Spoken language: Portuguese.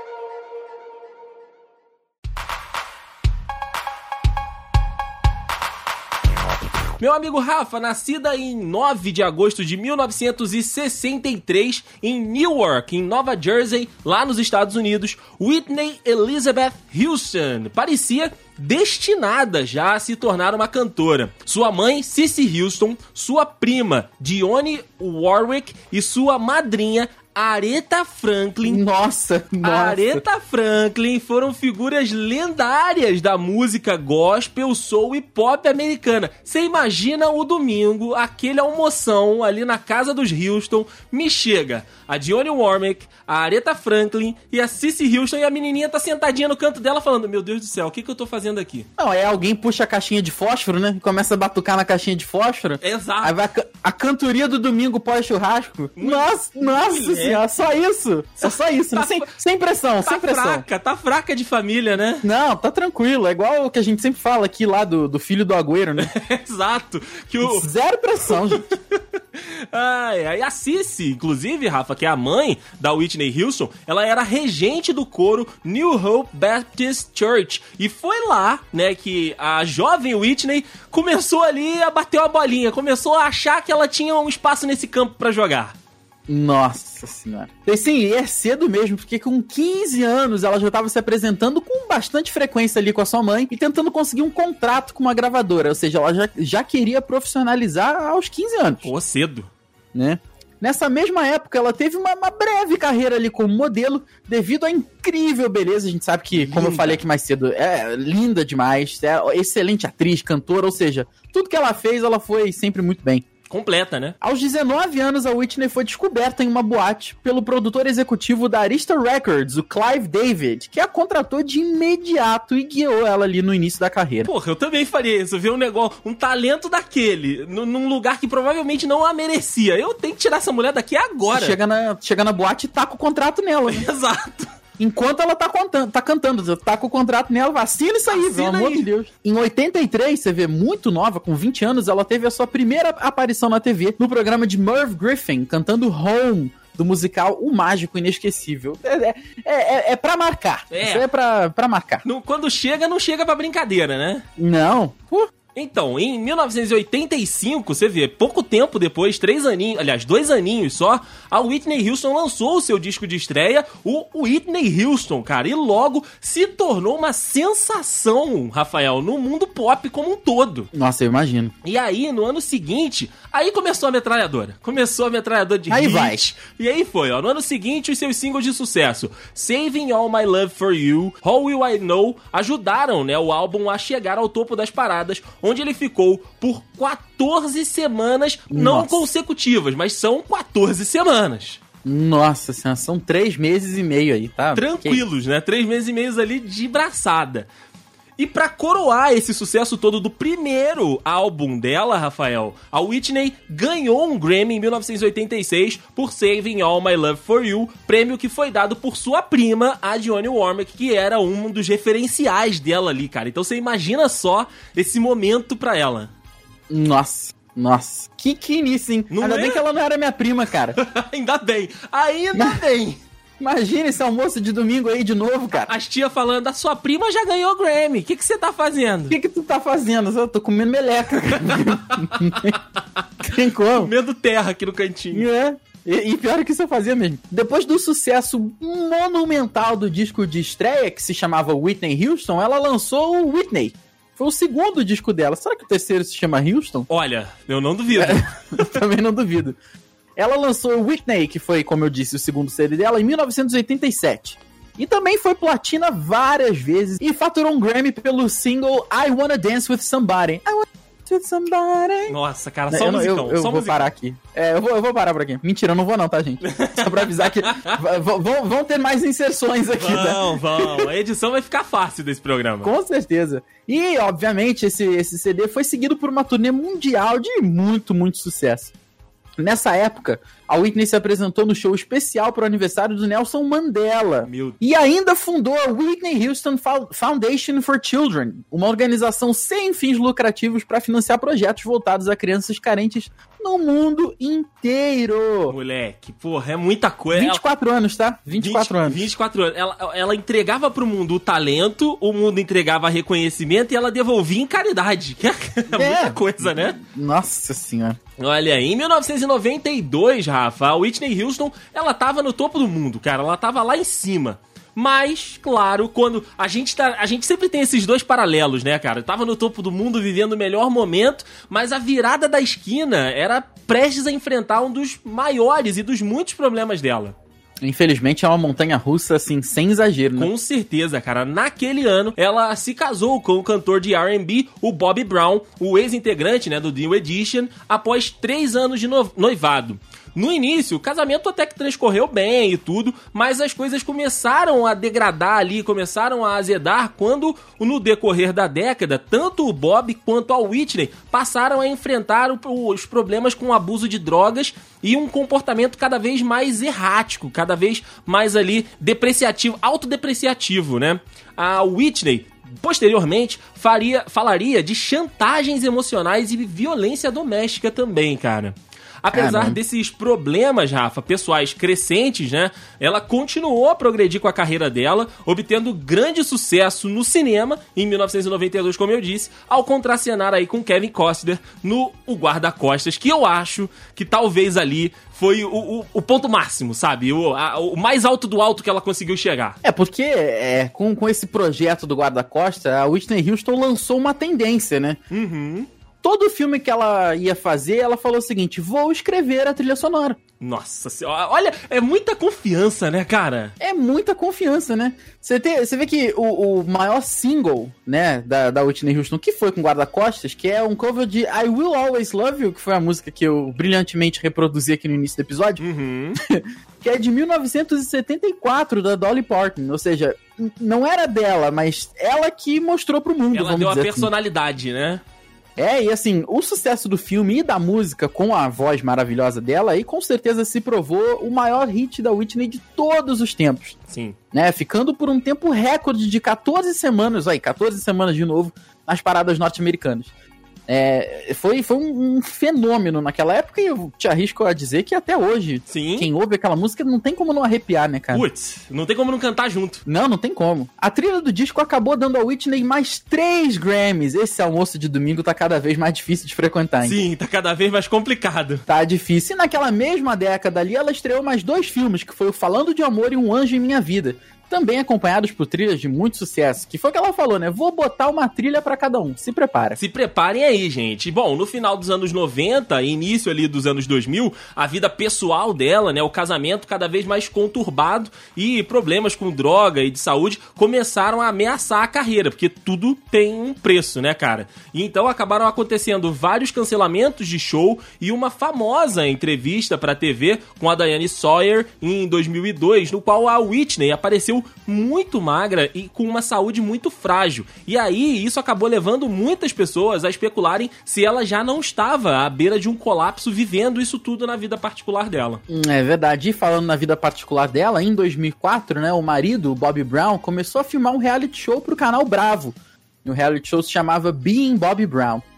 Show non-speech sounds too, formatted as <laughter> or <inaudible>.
Meu amigo Rafa, nascida em 9 de agosto de 1963 em Newark, em Nova Jersey, lá nos Estados Unidos, Whitney Elizabeth Houston parecia destinada já a se tornar uma cantora. Sua mãe, Cissy Houston, sua prima, Dionne Warwick e sua madrinha, Aretha Franklin. Nossa, nossa. Aretha Franklin foram figuras lendárias da música gospel, soul e pop americana. Você imagina o domingo, aquele almoção ali na casa dos Houston, me chega a Dionne Warwick, a Aretha Franklin e a Cissy Houston e a menininha tá sentadinha no canto dela falando: "Meu Deus do céu, o que que eu tô fazendo aqui?". Não, é alguém puxa a caixinha de fósforo, né? E começa a batucar na caixinha de fósforo. Exato. Aí vai a, cantoria do domingo pós-churrasco. Nossa, nossa senhora, só isso. É só isso, tá, sem, sem pressão, tá sem pressão. fraca, tá fraca de família, né? Não, tá tranquilo. É igual o que a gente sempre fala aqui lá do, do filho do Agüero, né? <laughs> Exato. Que o... <laughs> Zero pressão, gente. <laughs> Ai, ai, a Cici, inclusive, Rafa, que é a mãe da Whitney Houston, ela era regente do coro New Hope Baptist Church. E foi lá, né, que a jovem Whitney começou ali a bater uma bolinha, começou a achar que ela tinha um espaço nesse campo para jogar. Nossa senhora. E sim, é cedo mesmo, porque com 15 anos ela já estava se apresentando com bastante frequência ali com a sua mãe e tentando conseguir um contrato com uma gravadora. Ou seja, ela já, já queria profissionalizar aos 15 anos. Pô, cedo. Né? Nessa mesma época, ela teve uma, uma, breve carreira ali como modelo, devido à incrível beleza. A gente sabe que, linda. como eu falei aqui mais cedo, é linda demais, é excelente atriz, cantora, ou seja, tudo que ela fez, ela foi sempre muito bem completa, né? Aos 19 anos, a Whitney foi descoberta em uma boate pelo produtor executivo da Arista Records, o Clive David, que a contratou de imediato e guiou ela ali no início da carreira. Porra, eu também faria isso, ver um negócio, um talento daquele, num lugar que provavelmente não a merecia. Eu tenho que tirar essa mulher daqui agora. Chega na, chega na boate e taca o contrato nela. Né? <laughs> Exato. Enquanto ela tá, contando, tá cantando, tá com o contrato nela, assina isso aí, pelo amor aí. de Deus. Em 83, você vê, muito nova, com 20 anos, ela teve a sua primeira aparição na TV no programa de Merv Griffin, cantando Home. Do musical O Mágico Inesquecível. É, é, é, é pra marcar. É. Isso é pra, pra marcar. Não- quando chega, não chega pra brincadeira, né? Não. Pô, Então, em 1985, você vê, pouco tempo depois, três aninhos, aliás, dois aninhos só, a Whitney Houston lançou o seu disco de estreia, o Whitney Houston, cara, e logo se tornou uma sensação, Rafael, no mundo pop como um todo. Nossa, eu imagino. E aí, no ano seguinte, aí começou a metralhadora. Começou a metralhadora de Aí hits. vai. E aí foi, ó. No ano seguinte, os seus singles de sucesso, Saving All My Love For You, How Will I Know, ajudaram, né, o álbum a chegar ao topo das paradas, onde ele ficou por 14 semanas, não Nossa. consecutivas, mas são 14 semanas. Nossa senhora, são três meses e meio aí, tá? tranquilos, né? Três meses e meio ali de braçada. E pra coroar esse sucesso todo do primeiro álbum dela, Rafael, a Whitney ganhou um Grammy em 1986 por Saving All My Love For You, prêmio que foi dado por sua prima, a Dionne Warwick, que era um dos referenciais dela ali, cara. Então você imagina só esse momento pra ela. Nossa, nossa. Que, que início, hein? Não Ainda é? bem que ela não era minha prima, cara. <laughs> ainda bem, ainda bem. Imagina esse almoço de domingo aí de novo, cara. As tia falando, a sua prima já ganhou Grammy, o que que você tá fazendo? O que que tu tá fazendo? Eu tô comendo meleca. <laughs> Tem como. Comendo terra aqui no cantinho. É. E, e pior que isso eu fazia mesmo. Depois do sucesso monumental do disco de estreia, que se chamava Whitney Houston, ela lançou o Whitney. Foi o segundo disco dela. Será que o terceiro se chama Houston? Olha, eu não duvido. <laughs> Também não duvido. Ela lançou o Whitney, que foi, como eu disse, o segundo CD dela, em 1987. E também foi platina várias vezes e faturou um Grammy pelo single I Wanna Dance With Somebody. I Wanna Dance With Somebody. Nossa, cara, só eu, não- musicão. eu, eu vou musicão. parar aqui. É, eu vou, eu vou parar por aqui. Mentira, eu não vou não, tá, gente? Só pra avisar que vão, vão ter mais inserções aqui, tá? Vão, vão. A edição vai ficar fácil desse programa. Com certeza. E, obviamente, esse, esse CD foi seguido por uma turnê mundial de muito, muito sucesso. Nessa época, a Whitney se apresentou no show especial para o aniversário do Nelson Mandela. Meu E ainda fundou a Whitney Houston Fo- Foundation for Children, uma organização sem fins lucrativos para financiar projetos voltados a crianças carentes no mundo inteiro. Moleque, porra, é muita coisa. 24 anos, tá? Ela- 24 20 anos. 24 anos. Ela, ela entregava pro mundo o talento, o mundo entregava reconhecimento e ela devolvia em caridade. <laughs> É muita coisa, né? Nossa senhora. Olha em 1992, Rafa, a Whitney Houston, ela tava no topo do mundo, cara. Ela tava lá em cima. Mas, claro, quando a gente tá. A gente sempre tem esses dois paralelos, né, cara? Tava no topo do mundo vivendo o melhor momento, mas a virada da esquina era prestes a enfrentar um dos maiores e dos muitos problemas dela. Infelizmente é uma montanha russa, assim, sem exagero, né? Com certeza, cara. Naquele ano, ela se casou com o cantor de R&B, o Bobby Brown, o ex-integrante, né, do New Edition, após três anos de no- noivado. No início, o casamento até que transcorreu bem e tudo, mas as coisas começaram a degradar ali, começaram a azedar quando, no decorrer da década, tanto o Bob quanto a Whitney passaram a enfrentar os problemas com o abuso de drogas e um comportamento cada vez mais errático, cada vez mais ali depreciativo, autodepreciativo, né? A Whitney posteriormente faria, falaria de chantagens emocionais e violência doméstica também, cara. Apesar Caramba. desses problemas, Rafa, pessoais crescentes, né? Ela continuou a progredir com a carreira dela, obtendo grande sucesso no cinema em 1992, como eu disse, ao contracenar aí com Kevin Costner no O Guarda-Costas, que eu acho que talvez ali foi o, o- o ponto máximo, sabe? O, a- o mais alto do alto que ela conseguiu chegar. É, porque é, com, com esse projeto do guarda-costa, a Whitney Houston lançou uma tendência, né? Uhum. Todo filme que ela ia fazer, ela falou o seguinte: vou escrever a trilha sonora. Nossa senhora, olha, é muita confiança, né, cara? É muita confiança, né? Você, tem, você vê que o, o maior single, né, da, da Whitney Houston, que foi com guarda-costas, que é um cover de I Will Always Love You, que foi a música que eu brilhantemente reproduzi aqui no início do episódio, Uhum. <laughs> que é de 1974, da Dolly Parton. Ou seja, não era dela, mas ela que mostrou pro mundo, Ela deu a assim. personalidade, né? É, e assim, o sucesso do filme e da música com a voz maravilhosa dela aí com certeza se provou o maior hit da Whitney de todos os tempos. Sim. Né, ficando por um tempo recorde de 14 semanas, aí, 14 semanas de novo nas paradas norte-americanas. É, foi foi um, um, fenômeno naquela época e eu te arrisco a dizer que até hoje, Sim. quem ouve aquela música não tem como não arrepiar, né, cara? Putz, não tem como não cantar junto. Não, não tem como. A trilha do disco acabou dando a Whitney mais três Grammys. Esse almoço de domingo tá cada vez mais difícil de frequentar, hein? Sim, tá cada vez mais complicado. Tá difícil. E naquela mesma década ali, ela estreou mais dois filmes, que foi o Falando de Amor e Um Anjo em Minha Vida também acompanhados por trilhas de muito sucesso. Que foi o que ela falou, né? Vou botar uma trilha para cada um. Se prepara. Se preparem aí, gente. Bom, no final dos anos 90 e início ali dos anos 2000, a vida pessoal dela, né, o casamento cada vez mais conturbado e problemas com droga e de saúde começaram a ameaçar a carreira, porque tudo tem um preço, né, cara? E então acabaram acontecendo vários cancelamentos de show e uma famosa entrevista para TV com a Diane Sawyer em 2002, no qual a Whitney apareceu muito magra e com uma saúde muito frágil. E aí isso acabou levando muitas pessoas a especularem se ela já não estava à beira de um colapso vivendo isso tudo na vida particular dela. É verdade. E falando na vida particular dela, em 2004, né, o marido, o Bobby Brown, começou a filmar um reality show pro canal Bravo. E o reality show se chamava Being Bobby Brown.